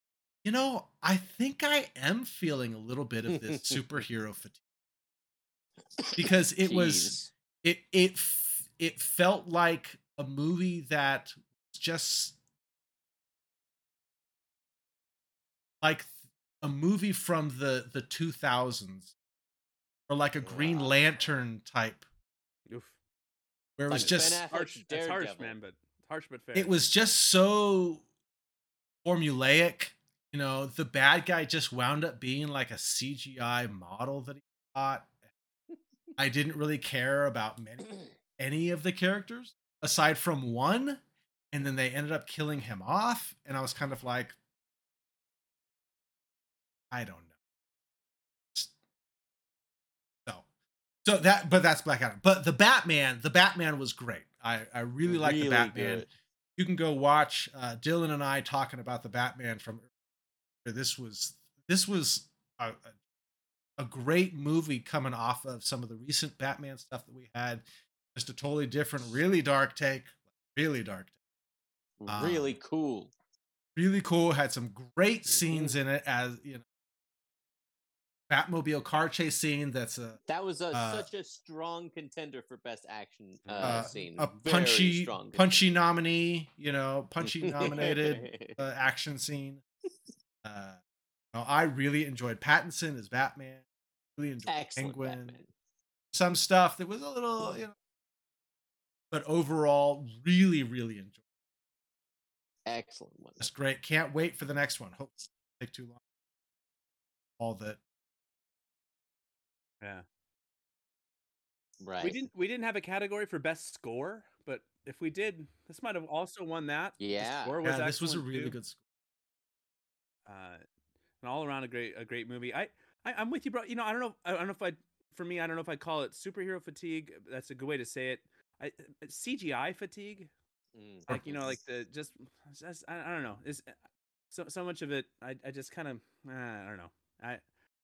you know, I think I am feeling a little bit of this superhero fatigue because it was Jeez. It it it felt like a movie that was just like a movie from the the 2000s or like a green Wow. lantern type Oof. where it was Like just Ben Harsh. That's harsh, man, but harsh but fair. it was just so formulaic you know the bad guy just wound up being like a cgi model that he thought i didn't really care about many any of the characters aside from one and then they ended up killing him off and i was kind of like i don't know so so that but that's black adam but the batman the batman was great i i really like the batman good. you can go watch uh, Dylan and I talking about the Batman from. This was this was a, a, a great movie coming off of some of the recent Batman stuff that we had. Just a totally different, really dark take, really dark, take. Really Um, cool. really cool. Had some great scenes in it, as you know, Batmobile car chase scene. That's a That was a, uh, such a strong contender for best action uh, uh, scene. a Very punchy punchy nominee. You know, punchy nominated uh, action scene. Uh, I really enjoyed Pattinson as Batman. Really enjoyed Excellent Penguin. Batman. Some stuff that was a little, you know, but overall, really, really enjoyed. Excellent one. That's great. Can't wait for the next one. Hope it doesn't take too long. All that. yeah. Right. We didn't we didn't have a category for best score, but if we did, this might have also won that. The Yeah. score was Yeah, this was a really too. good. Score. uh, an all around a great a great movie. I, I I'm with you, bro. You know, I don't know. I don't know if I for me, I don't know if I call it superhero fatigue. That's a good way to say it. I uh, CGI fatigue, Mm. like you know, like the just, just I, I don't know. Is so so much of it. I I just kind of I don't know. I